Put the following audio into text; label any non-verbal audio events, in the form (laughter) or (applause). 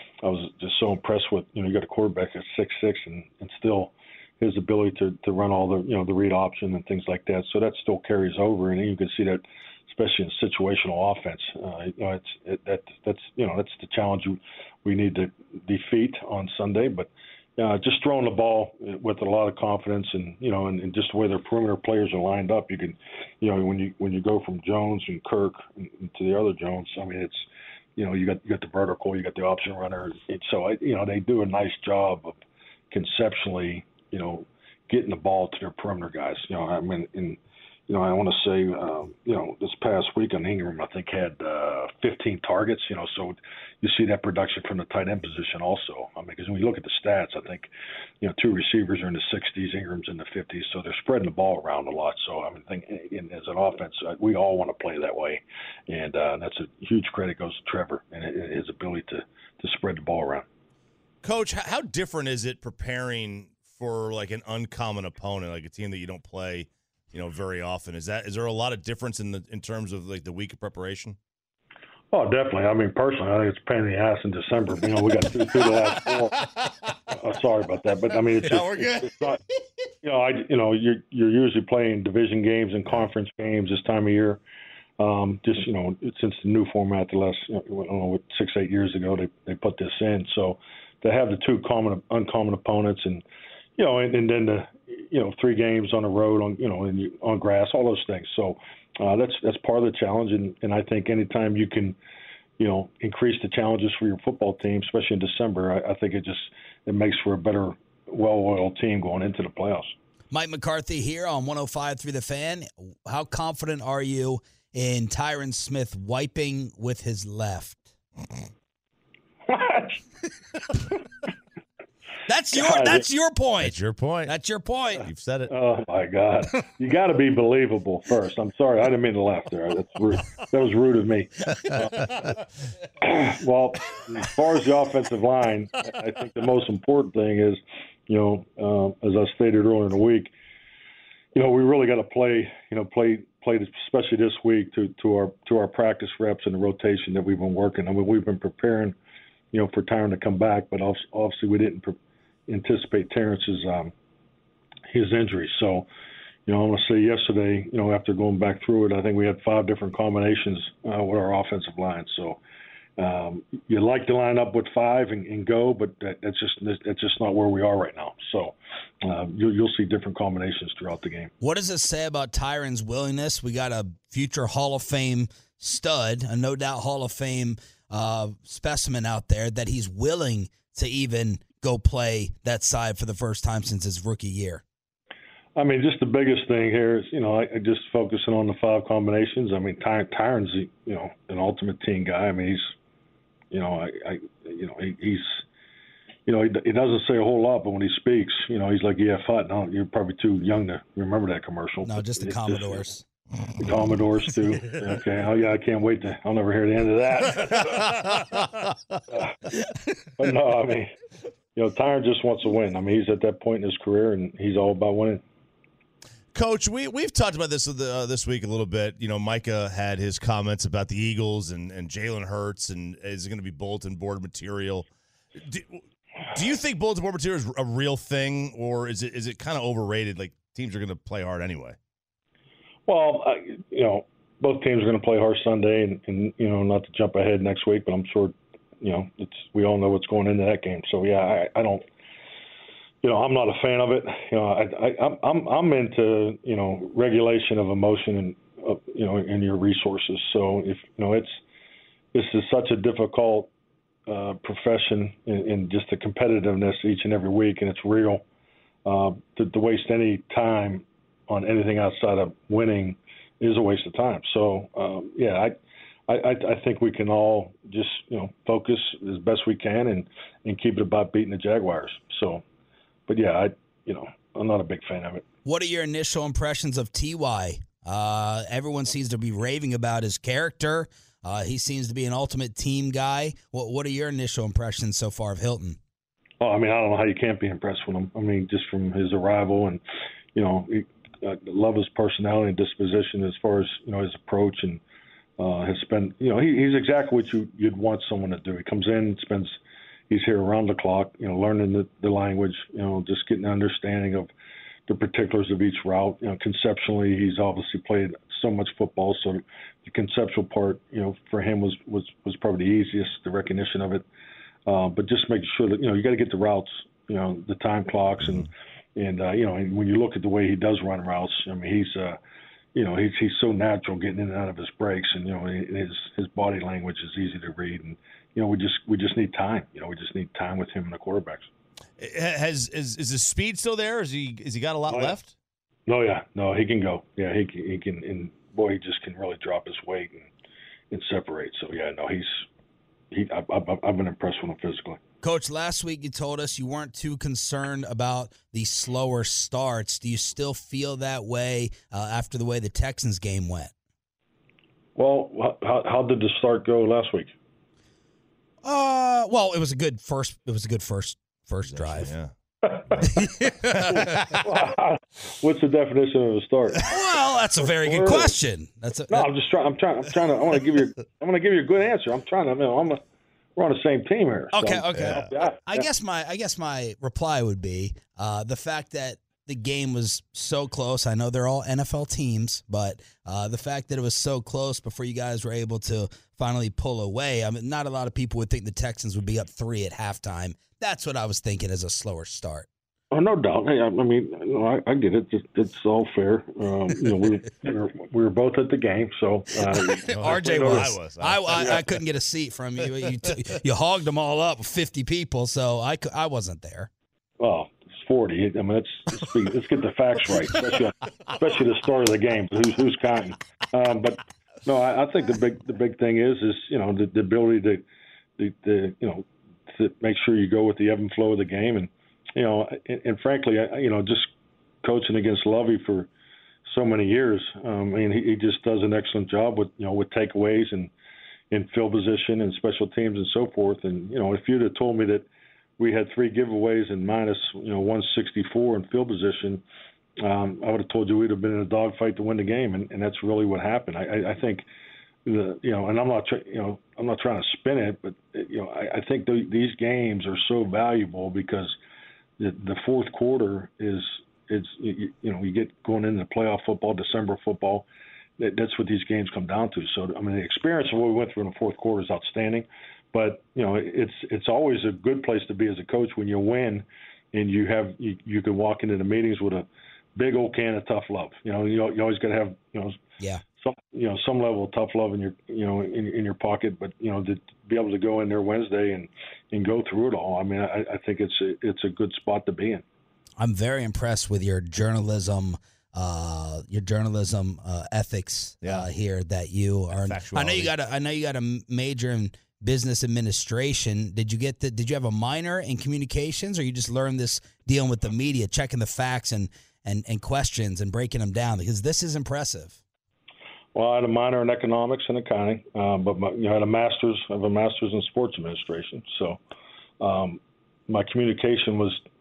I was just so impressed with you know you got a quarterback at six six and and still his ability to to run all the you know the read option and things like that. So that still carries over, and you can see that especially in situational offense. Uh, you know, it's it, that that's you know that's the challenge you, we need to defeat on Sunday, but. Uh, just throwing the ball with a lot of confidence, and you know, and, and just the way their perimeter players are lined up, you can, you know, when you when you go from Jones and Kirk and, and to the other Jones, I mean, it's, you know, you got you got the vertical, you got the option runner, and so I, you know, they do a nice job of conceptually, you know, getting the ball to their perimeter guys. You know, I mean, in you know, I want to say, um, you know, this past week on Ingram, I think had uh, 15 targets. You know, so you see that production from the tight end position also. I mean, because when you look at the stats, I think, you know, two receivers are in the 60s, Ingram's in the 50s, so they're spreading the ball around a lot. So I mean, think, in, as an offense, uh, we all want to play that way, and uh, that's a huge credit goes to Trevor and his ability to to spread the ball around. Coach, how, how different is it preparing for like an uncommon opponent, like a team that you don't play, you know, very often? Is that is there a lot of difference in the in terms of like the week of preparation? Oh, definitely. I mean, personally, I think it's a pain in the ass in December. You know, we got through, through the last (laughs) four. Uh, sorry about that, but I mean, it's No, just, we're good. It's not, you know, I you know you're you're usually playing division games and conference games this time of year. Um, just you know, since the new format, the last you know, I don't know what six eight years ago they they put this in, so to have the two common uncommon opponents and you know, and, and then the you know three games on the road on you know and you, on grass, all those things. So uh, that's that's part of the challenge, and, and I think anytime you can you know increase the challenges for your football team, especially in December, I, I think it just it makes for a better, well-oiled team going into the playoffs. Mike McCarthy here on 105 through the fan. How confident are you in Tyron Smith wiping with his left? That's your God, that's your That's point. your point. That's your point. You've said (laughs) it. oh my God, you got to be believable first. I'm sorry, I didn't mean to laugh there. That's rude. That was rude of me. Uh, (clears throat) well, as far as the offensive line, I I think the most important thing is, you know, um, as I stated earlier in the week, you know, we really got to play, you know, play play this- especially this week to to our to our practice reps and the rotation that we've been working. I mean, we've been preparing you know, for Tyron to come back, but obs- obviously we didn't pre- anticipate Terrence's um, his injury. So, you know, I'm going to say yesterday, you know, after going back through it, I think we had five different combinations uh, with our offensive line. So, um, you like to line up with five and, and go, but that, that's just that's just not where we are right now. So, um, you'll, you'll see different combinations throughout the game. What does it say about Tyron's willingness? We got a future Hall of Fame stud, a no doubt Hall of Fame uh, specimen out there that he's willing to even go play that side for the first time since his rookie year. I mean, just the biggest thing here is, you know, I, I just focusing on the five combinations. I mean, Ty, Tyron's, you know, an ultimate team guy. I mean, he's, you know, I, I you know, he, he's, you know, he, he doesn't say a whole lot, but when he speaks, you know, he's like, yeah, fuck, no, you're probably too young to remember that commercial. No, But just the it's Commodores. the Commodores too. (laughs) Okay. Oh yeah, I can't wait to. I'll never hear the end of that. but no, I mean, you know, Tyron just wants to win. I mean, he's at that point in his career, and he's all about winning. (laughs) Coach, we we've talked about this uh, this week a little bit. You know, Micah had his comments about the Eagles and and Jalen Hurts and is it going to be bulletin board material? Do, do you think bulletin board material is a real thing, or is it is it kind of overrated? Like teams are going to play hard anyway. Well, I, you know, both teams are going to play hard Sunday, and, and you know, not to jump ahead next week, but I'm sure, you know, it's we all know what's going into that game. So yeah, I, I don't, you know, I'm not a fan of it. You know, I, I I'm I'm I'm into you know regulation of emotion and of, you know and your resources. So if you know, it's this is such a difficult uh, profession and, and just the competitiveness each and every week, and it's real. Uh, to, to waste any time on anything outside of winning is a waste of time. So um, yeah, I, I I I think we can all just you know focus as best we can and and keep it about beating the Jaguars. So, but yeah, I you know I'm not a big fan of it. What are your initial impressions of Ty? Uh, everyone seems to be raving about his character. Uh, he seems to be an ultimate team guy. What What are your initial impressions so far of Hilton? Oh, I mean, I don't know how you can't be impressed with him. I mean, just from his arrival and, you know, he, I love his personality and disposition as far as you know his approach and uh, has spent. You know, he, he's exactly what you you'd want someone to do. He comes in, spends, he's here around the clock. You know, learning the, the language. You know, just getting an understanding of the particulars of each route. You know, conceptually, he's obviously played so much football, so the conceptual part, you know, for him was was was probably the easiest, the recognition of it. Uh, but just making sure that you know you got to get the routes, you know, the time clocks, and and uh, you know, and when you look at the way he does run routes, I mean, he's uh, you know, he's he's so natural getting in and out of his breaks, and you know, and his his body language is easy to read, and you know, we just we just need time, you know, we just need time with him and the quarterbacks. Eh, Has is is his speed still there? Is he is he got a lot Oh, yeah. left? No, yeah, no, he can go. Yeah, he can, he can, and boy, he just can really drop his weight and, and separate. So yeah, no, he's he. I, I, I've been impressed with him physically. Coach, last week you told us you weren't too concerned about the slower starts. Do you still feel that way uh, after the way the Texans game went? Well, how- how, how did the start go last week? Uh, well, it was a good first. It was a good first first drive. Yeah. (laughs) What's the definition of a start? Well, that's a very good Really? question. That's a, No, I'm just trying. I'm trying. I'm trying to. I want to give you. I'm going to give you a good answer. I'm trying to. You know, I'm. A, we're on the same team here. so- Okay, okay. Yeah, I guess my I guess my reply would be uh, the fact that the game was so close. I know they're all NFL teams, but uh, the fact that it was so close before you guys were able to finally pull away. I mean, not a lot of people would think the Texans would be up three at halftime. That's what I was thinking as a slower start. Oh, no doubt. Hey, I, I mean, no, I, I get it. It's, it's all fair. Um, you know, we, we, were, we were both at the game, so uh, RJ I was. I was. I, I, couldn't get a seat from you. You, t- you hogged them all up, with fifty people. So I cou- I wasn't there. well, it's forty. I mean, let's let's, be, let's get the facts right, especially especially the start of the game. Who's who's counting? Um, but no, I, I think the big the big thing is is you know the, the ability to the, the you know to make sure you go with the ebb and flow of the game, and you know, and, and frankly, I, you know, just coaching against Lovey for so many years, um, I mean, he, he just does an excellent job with you know with takeaways and in field position and special teams and so forth. And you know, if you'd have told me that we had three giveaways and minus you know 164 in field position, um, I would have told you we'd have been in a dogfight to win the game, and, and that's really what happened. I, I, I think the you know, and I'm not tr- you know I'm not trying to spin it, but uh, you know I, I think th- these games are so valuable because the, the fourth quarter is it's you, you know you get going into playoff football, December football. That, that's what these games come down to. So I mean, the experience of what we went through in the fourth quarter is outstanding. But you know, it's it's always a good place to be as a coach when you win, and you have you, you can walk into the meetings with a big old can of tough love. You know, you, you always got to have you know Yeah. some you know some level of tough love in your you know in, in your pocket, but you know to be able to go in there Wednesday and and go through it all. I mean, I, I think it's a, it's a good spot to be in. I'm very impressed with your journalism, uh, your journalism uh, ethics uh, here that you are. I know you Factuality. got. A, I know you got a major in business administration. Did you get the? Did you have a minor in communications, or you just learned this dealing with the media, checking the facts and and and questions and breaking them down? Because this is impressive. Well, I had a minor in economics and accounting, um, but my, you know, I had a master's. I have a master's in sports administration, so um, my communication was